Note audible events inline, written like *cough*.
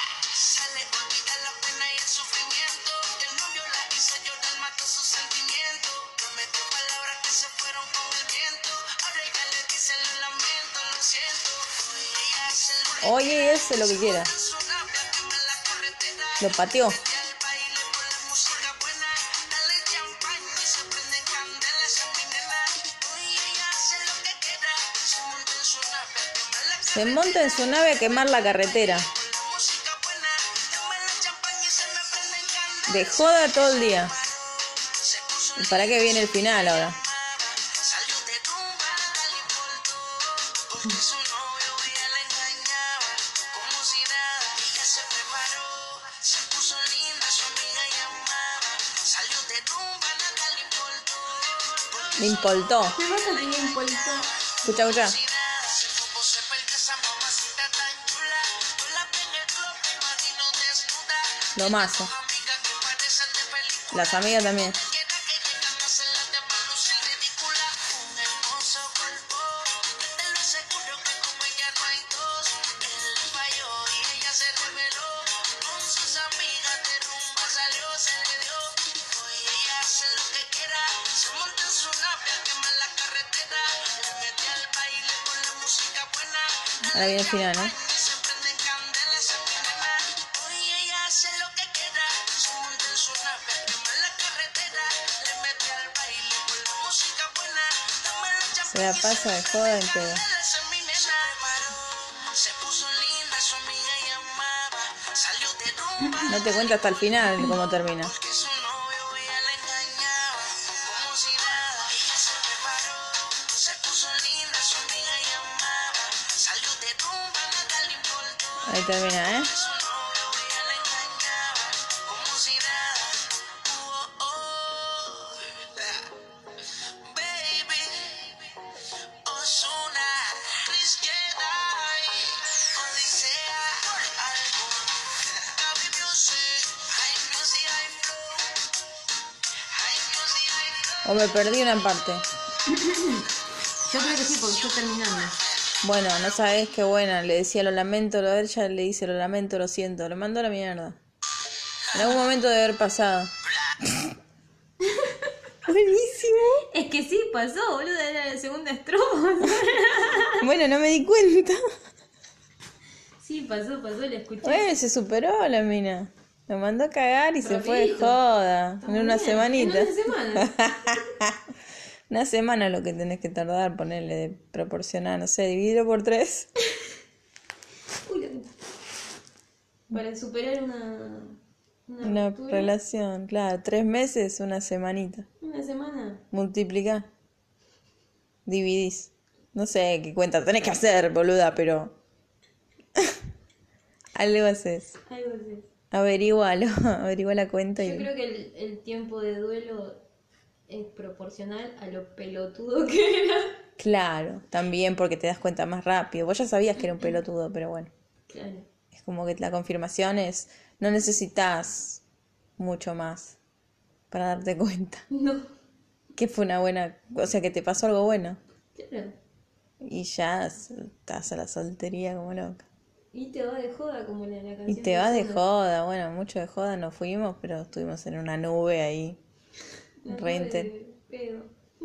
le olvida la pena y el sufrimiento. El novio la hizo llorar, mató sus sentimientos. Prometió palabras que se fueron con el viento. Ahora ella le dice lo lamento, lo siento. Hoy ella es el Oye, y él hace lo que quiera. Lo pateó. Hoy ella hace lo que quiera, se monta en su Se monta en su nave a quemar la carretera. Música buena, toma la champán y se me prende en cana. De joda todo el día. Se puso ¿Y para qué viene el final ahora? Salió de tumba, al importó, porque su novio ya la engañaba, como si nada, ella se preparó, se puso linda, su amiga llamaba, salió de tumba, nada le importó, porque Me impoltó. ¿Qué pasa que me impoltó? Escucha, escucha. si nada, se fue se perdió esa mamacita tan chula, yo la vi en el club, me imagino desnuda, Lo mazo. amigas que parecen de película. Las amigas también. Quiera que llegan a celarte para lucir ridícula Un hermoso cuerpo Te lo aseguro que como ella no hay dos Él falló y ella se reveló Con sus amigas de rumba salió, se le dio Hoy ella hace lo que quiera Se monta en su nave a quemar la carretera Le mete al baile con la música buena Ahora viene el final, ¿eh? ¿no? y se prenden candelas en mi nena. Hoy ella hace lo que quiera. Se monta en su nave, quema la carretera. Le mete al baile con la música buena. Dame la Se la champaña y pasa de joda en pedo. candelas en mi nena. Se puso linda, su amiga llamaba. Salió de rumba. No te cuenta hasta el final cómo termina. Que su novio ya la engañaba, como si nada. Ella se preparó, se puso linda, su amiga llamaba. Salió de rumba, nada le importó. Ahí termina, ¿eh? Su novio ya la engañaba, como si nada. Oh, oh, baby, Ozuna, Chris Jedi, Odisea, álbum. Gaby Music, High Music, High Flow, High Music, High O Flow. me perdí una parte. Yo creo que sí, porque estoy terminando. Bueno, no sabes qué buena. Le decía lo lamento, lo de ella le dice lo lamento, lo siento. Lo mandó a la mierda. En algún momento de *laughs* haber pasado. Buenísimo. Es que sí, pasó, boludo, era la segunda estrofa. Bueno, no me di cuenta. *laughs* sí, pasó, pasó, la escuché. Bueno, Eh, se superó la mina. Lo mandó a cagar y se fue de Rapidito. joda. Está En muy una bien, semanita. En una semana. *laughs* Una semana es lo que tenés que tardar, ponerle de proporcionar, no sé, dividirlo por tres. Uy, la puta. Para superar una. Una, Una ruptura, relación, claro, tres meses, una semanita. Una semana. Multiplicá. Dividís. No sé qué cuenta tenés que hacer, boluda, pero. *laughs* Algo haces. Algo así. Averígualo, *laughs* averigua la cuenta Yo y. creo que el, el tiempo de duelo es proporcional a lo pelotudo que era. Claro, también porque te das cuenta más rápido. Vos ya sabías que era un pelotudo, pero bueno. Claro. Es como que la confirmación es. No necesitas mucho más para darte *laughs* cuenta. No. Que fue una buena. O sea, que te pasó algo bueno. Claro. Y ya estás a la soltería como loca. Y te va de joda como la, la canción. Y te que vas de suena. joda, bueno, mucho de joda no fuimos, pero estuvimos en una nube ahí. La re nube inten- de pedo.